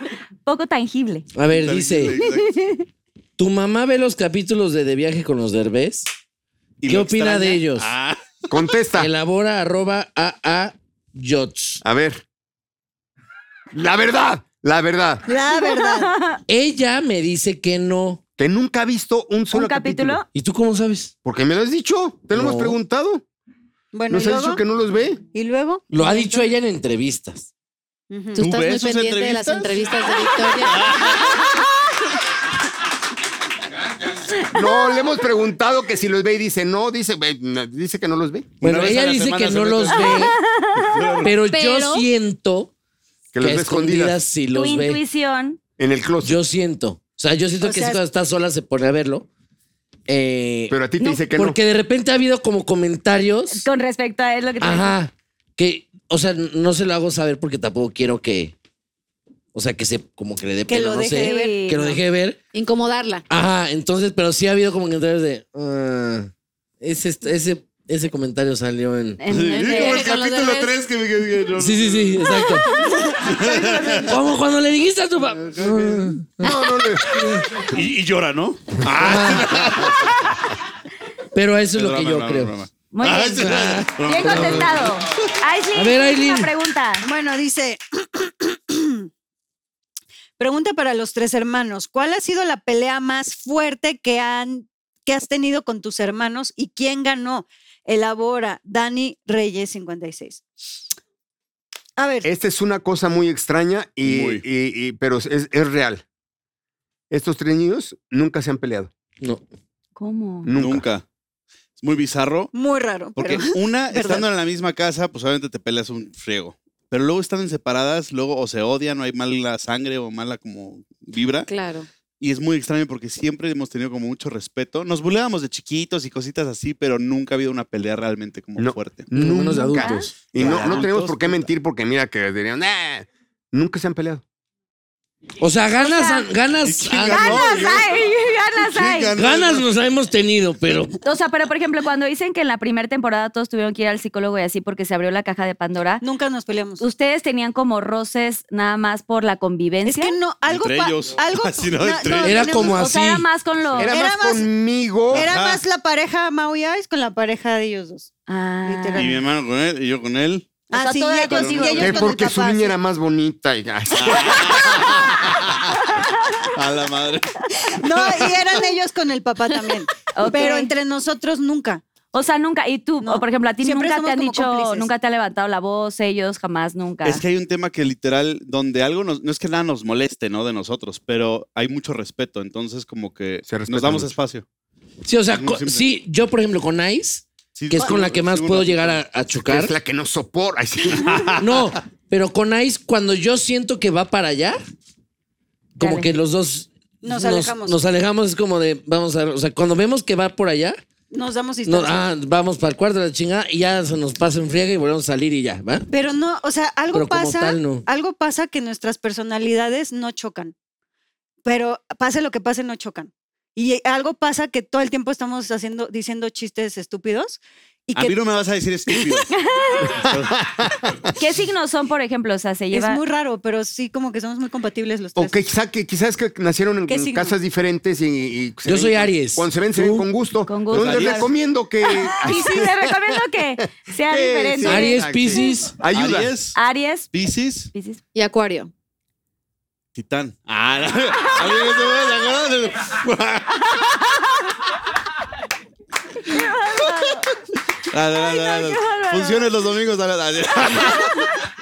Poco tangible. A ver, dice, Exacto. ¿tu mamá ve los capítulos de De Viaje con los Derbés? ¿Y ¿Qué lo opina extraña? de ellos? Ah, Contesta. Elabora arroba AA Yots. A ver. La verdad. La verdad. La verdad. Ella me dice que no. Que nunca ha visto un solo ¿Un capítulo? ¿Y tú cómo sabes? Porque me lo has dicho. Te lo No. hemos preguntado. Bueno, Nos ¿y has luego? dicho que no los ve. ¿Y luego? Lo ha dicho ella en entrevistas. Tú ¿Tú estás ves muy sus pendiente de las entrevistas? entrevistas de Victoria. No, le hemos preguntado que si los ve y dice no, dice, ve, no, dice que no los ve. Bueno, vez a ella la dice semana que se no mete. los ve, pero, yo Pero- siento Que los a ve escondidas escondidas sí Tu los ve. intuición. en el closet. Yo siento. O sea, yo siento O que sea, si cuando está sola se pone a verlo. Eh, Pero a ti te dice que porque de repente ha habido como comentarios. Con respecto a él, lo que te Ajá. Que, o sea, no se lo hago saber porque tampoco quiero que. O sea, que se como que le dé Que pena, lo no deje sé, de ver. que lo deje de ver. Incomodarla. Ajá, entonces, pero sí ha habido como que entradas de. "Ah, ese, ese, ese comentario salió en. En- en- como el con los capítulo bebés. 3 que me que- que- no. Sí, sí, sí, exacto. como cuando le dijiste a tu papá. No, no, le- Y, y llora, ¿no? Ah, Pero eso es lo Broma, que yo broma, creo. broma. Muy Ah, bien. sí, broma, Bien broma. contestado. Aislinn, A ver, Aislinn. Una pregunta. Bueno, dice. Pregunta para los tres hermanos. ¿Cuál ha sido la pelea más fuerte que, han, que has tenido con tus hermanos y quién ganó? Elabora Dani Reyes 56. A ver, Esta es una cosa muy extraña, y, Muy. y- y- pero es, es real. Estos tres niños nunca se han peleado. No. ¿Cómo? Nunca. Nunca. Es muy bizarro. muy raro. Porque pero- una, ¿verdad? estando en la misma casa, pues obviamente te peleas un friego. Pero luego están separadas, luego o se odian, o hay mala sangre o mala como vibra. Claro. Y es muy extraño porque siempre hemos tenido como mucho respeto. Nos buleábamos de chiquitos y cositas así, pero nunca ha habido una pelea realmente como No. fuerte. Por lo menos de Nunca. adultos. Y no, Claro. no tenemos por qué Puta. mentir porque mira que dirían, "Nah, nunca se han peleado. O sea, ganas, ¿Y ganas, quién ganas, ganó? Ganas hay, ganas ¿Quién hay. ganó? ganas nos hemos tenido, pero O sea, pero por ejemplo, cuando dicen que en la primera temporada todos tuvieron que ir al psicólogo y así porque se abrió la caja de Pandora, Nunca nos peleamos. ¿ustedes tenían como roces nada más por la Es convivencia? que no, algo. Entre pa- ellos. algo Así, ¿no? Entre ellos. era tenemos- como o así. sea, era más con los. Era, Era más, más- conmigo. Era Ajá. más la pareja Mau y Ais con la pareja de ellos dos. Ah. Y mi Literal. hermano con él y yo con él. O sea, Ah, sí, todo era ellos- y contigo. ellos Que con el porque su papá, niña sí. era más bonita. y- ay, Ah, A la madre. No, y eran ellos con el papá también. Ok. Pero entre nosotros nunca. O sea, nunca. Y tú, No. o por ejemplo, a ti Siempre nunca te somos han como dicho, cómplices. nunca te ha levantado la voz, ellos jamás, nunca. Es que hay un tema que literal, donde algo nos, no es que nada nos moleste, ¿no? De nosotros, pero hay mucho respeto. Entonces, como que Se respeta nos damos mucho. espacio. Sí, o sea, Como co- siempre. sí, yo por ejemplo con Ice, Sí, que es con la que más sí, puedo una- llegar a, a que chocar. es la que no soporta. Ay, sí. No, pero con Ice, cuando yo siento que va para allá, como Dale. que los dos Nos alejamos. Nos alejamos, es como de, vamos a, o sea, cuando vemos que va por allá, Nos damos no, historias. ah, vamos para el cuarto de la chingada y ya se nos pasa en friega y volvemos a salir y ya, ¿va? Pero no, o sea, algo Pero como pasa, tal, no. algo pasa que nuestras personalidades no chocan. Pero pase lo que pase, no chocan. Y algo pasa que todo el tiempo estamos haciendo, diciendo chistes estúpidos y A mí que no me vas a decir estúpido. ¿Qué signos son, por ejemplo? O sea, se es lleva. muy raro, pero sí como que somos muy compatibles los tres. Ah, O que quizá- que quizás que nacieron en, ¿Qué en signo? casas diferentes y... y se Yo ven soy con- Aries. Cuando se ven, se ¿Tú? ven con gusto. Con gusto. Entonces, les Aries. recomiendo que... Y sí, te recomiendo que sea Sí, diferente. sí. Aries, Exacto. Piscis, Ayuda. Aries, Ah. Aries, Piscis, Piscis. Y Acuario. Titán. Ah, no. A mí no se me va a sacar. Ah, no, no, no, no. Funciones los domingos. a la-